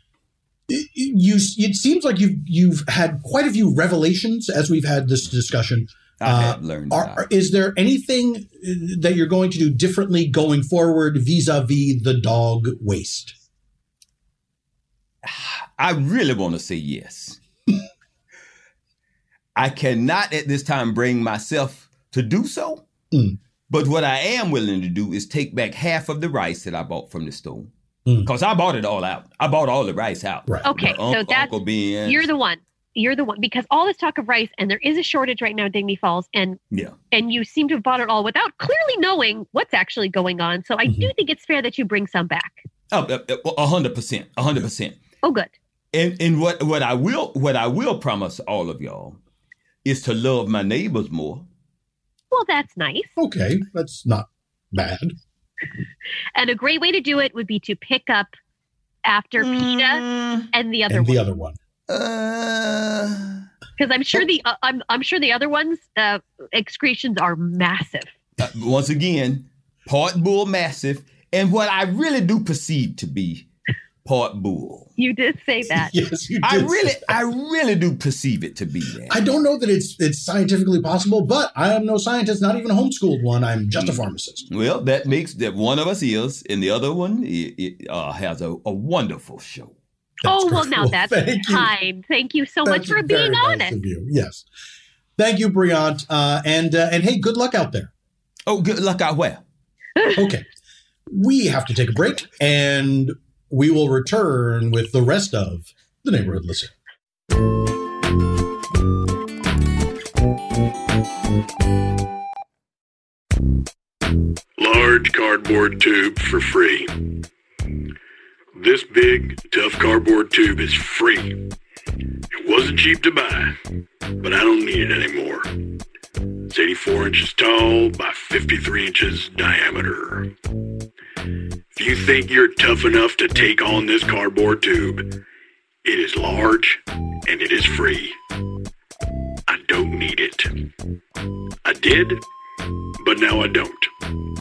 Y- y- You it seems like you've you've had quite a few revelations as we've had this discussion. I uh, have learned Are, about are- it. is there anything uh, that you're going to do differently going forward vis-a-vis the dog waste? I really want to say yes. I cannot at this time bring myself to do so. Mm. But what I am willing to do is take back half of the rice that I bought from the store. Mm. Because I bought it all out. I bought all the rice out. Right. Okay, Unc- so that's Uncle Ben. you're the one. You're the one because all this talk of rice and there is a shortage right now at Dignity Falls and yeah. and you seem to have bought it all without clearly knowing what's actually going on. So I Mm-hmm. do think it's fair that you bring some back. Oh, uh, uh, well, A hundred percent. A hundred percent. Oh, good. And and what what I will what I will promise all of y'all is to love my neighbors more. Well, that's nice. Okay, that's not bad. And a great way to do it would be to pick up after Peta Mm, and the other and one, the other one. uh, because I'm sure the uh, I'm I'm sure the other ones uh, excretions are massive. Uh, once again, part bull massive, and what I really do perceive to be part bull. You did say that. Yes, you did. I say really, that. I really do perceive it to be that. I don't know that it's it's scientifically possible, but I am no scientist, not even a homeschooled one. I'm just a pharmacist. well, that makes that one of us is, and the other one i i- uh, has a, a wonderful show. oh well, great. now that's thank you. kind. Thank you so much That's for very being nice honest. of you. Yes, thank you, Briant, uh, and uh, and hey, good luck out there. Oh, good luck out where. Okay, we have to take a break, and we will return with the rest of the neighborhood listen. large cardboard tube for free. This big, tough cardboard tube is free. It wasn't cheap to buy, but I don't need it anymore. It's 84 inches tall by 53 inches diameter. If you think you're tough enough to take on this cardboard tube, it is large and it is free. I don't need it. I did, but now I don't.